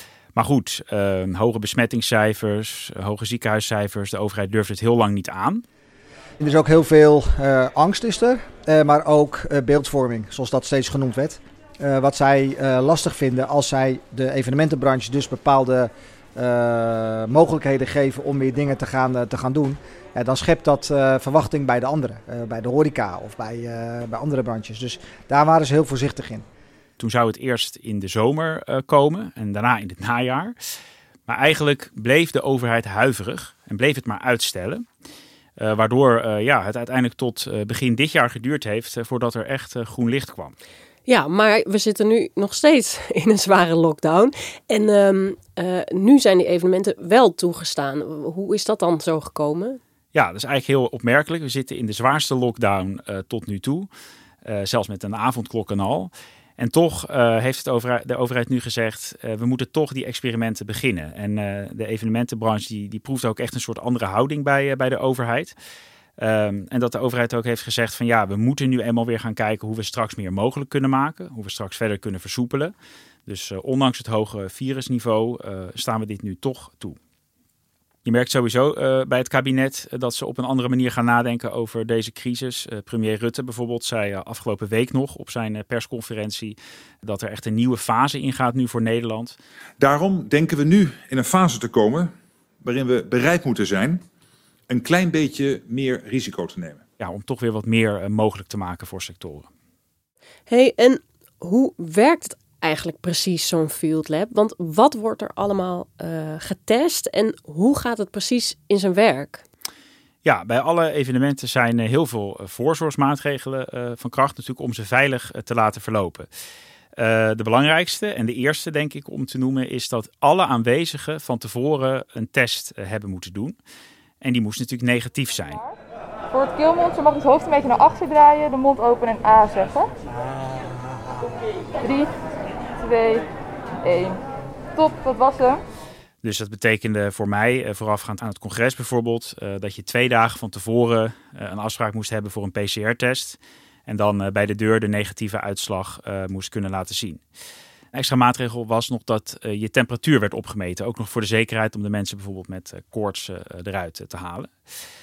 Maar goed, hoge besmettingscijfers, hoge ziekenhuiscijfers, de overheid durft het heel lang niet aan. Er is ook heel veel angst is er, maar ook beeldvorming, zoals dat steeds genoemd werd. wat zij lastig vinden als zij de evenementenbranche dus bepaalde mogelijkheden geven om weer dingen te gaan, te gaan doen dan schept dat uh, verwachting bij de anderen. Uh, bij de horeca of bij, uh, bij andere branches. Dus daar waren ze heel voorzichtig in. Toen zou het eerst in de zomer komen en daarna in het najaar. Maar eigenlijk bleef de overheid huiverig en bleef het maar uitstellen. waardoor ja, het uiteindelijk tot begin dit jaar geduurd heeft voordat er echt groen licht kwam. Ja, maar we zitten nu nog steeds in een zware lockdown. En um, nu zijn die evenementen wel toegestaan. Hoe is dat dan zo gekomen? Ja, dat is eigenlijk heel opmerkelijk. We zitten in de zwaarste lockdown tot nu toe. Uh, zelfs met een avondklok en al. En toch uh, heeft het de overheid nu gezegd, we moeten toch die experimenten beginnen. En de evenementenbranche die, die proeft ook echt een soort andere houding bij, bij de overheid. Um, en dat de overheid ook heeft gezegd van ja, we moeten nu eenmaal weer gaan kijken hoe we straks meer mogelijk kunnen maken. Hoe we straks verder kunnen versoepelen. Dus ondanks het hoge virusniveau staan we dit nu toch toe. Je merkt sowieso uh, bij het kabinet dat ze op een andere manier gaan nadenken over deze crisis. Uh, premier Rutte bijvoorbeeld zei uh, afgelopen week nog op zijn persconferentie dat er echt een nieuwe fase ingaat nu voor Nederland. Daarom denken we nu in een fase te komen waarin we bereid moeten zijn een klein beetje meer risico te nemen. Ja, om toch weer wat meer mogelijk te maken voor sectoren. hey, en hoe werkt het eigenlijk precies zo'n field lab? Want wat wordt er allemaal uh, getest en hoe gaat het precies in zijn werk? Ja, bij alle evenementen zijn heel veel voorzorgsmaatregelen uh, van kracht natuurlijk om ze veilig te laten verlopen. de belangrijkste en de eerste, denk ik, om te noemen, is dat alle aanwezigen van tevoren een test hebben moeten doen. En die moest natuurlijk negatief zijn. Voor het keelmondje mag het hoofd een beetje naar achter draaien, de mond open en A zeggen. 3, 2, 1. Top, dat was hem. Dus dat betekende voor mij, voorafgaand aan het congres bijvoorbeeld, dat je twee dagen van tevoren een afspraak moest hebben voor een PCR-test. En dan bij de deur de negatieve uitslag moest kunnen laten zien. Een extra maatregel was nog dat je temperatuur werd opgemeten. Ook nog voor de zekerheid om de mensen bijvoorbeeld met koorts eruit te halen.